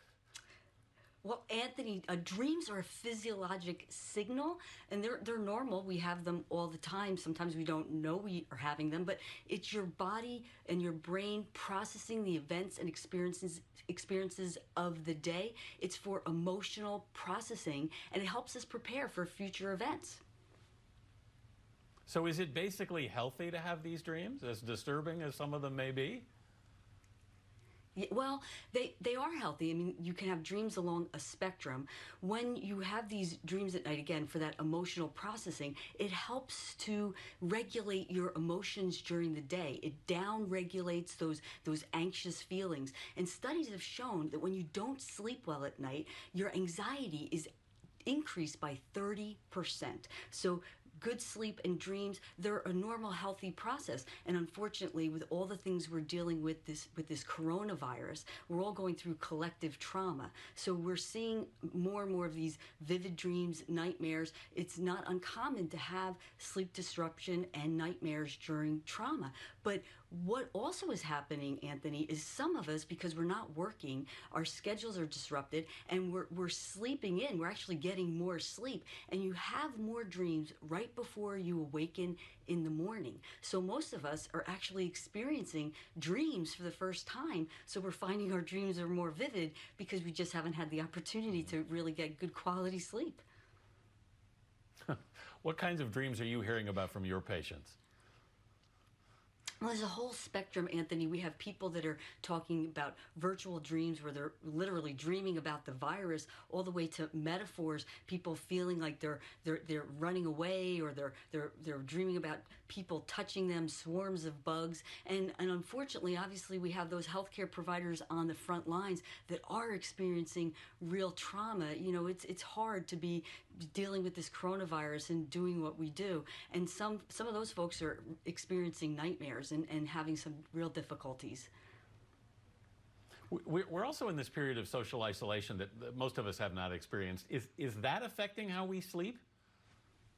Well, Anthony, uh, dreams are a physiologic signal, and they're they're normal. We have them all the time. Sometimes we don't know we are having them, but it's your body and your brain processing the events and experiences experiences of the day. It's for emotional processing, and it helps us prepare for future events. So, is it basically healthy to have these dreams, as disturbing as some of them may be? Well, they, they are healthy. I mean, you can have dreams along a spectrum. When you have these dreams at night, again, for that emotional processing, it helps to regulate your emotions during the day. It down regulates those, those anxious feelings. And studies have shown that when you don't sleep well at night, your anxiety is increased by 30%. So good sleep and dreams, they're a normal healthy process. And unfortunately, with all the things we're dealing with this with this coronavirus, we're all going through collective trauma. So we're seeing more and more of these vivid dreams, nightmares. It's not uncommon to have sleep disruption and nightmares during trauma. But what also is happening, Anthony, is some of us, because we're not working, our schedules are disrupted and we're, we're sleeping in. We're actually getting more sleep. And you have more dreams right before you awaken in the morning. So most of us are actually experiencing dreams for the first time. So we're finding our dreams are more vivid because we just haven't had the opportunity to really get good quality sleep. what kinds of dreams are you hearing about from your patients? Well, there's a whole spectrum, Anthony. We have people that are talking about virtual dreams where they're literally dreaming about the virus, all the way to metaphors, people feeling like they're they're they're running away or they're they're they're dreaming about people touching them, swarms of bugs. And and unfortunately, obviously we have those healthcare providers on the front lines that are experiencing real trauma. You know, it's it's hard to be dealing with this coronavirus and doing what we do. And some some of those folks are experiencing nightmares and, and having some real difficulties. We're also in this period of social isolation that most of us have not experienced. Is, is that affecting how we sleep?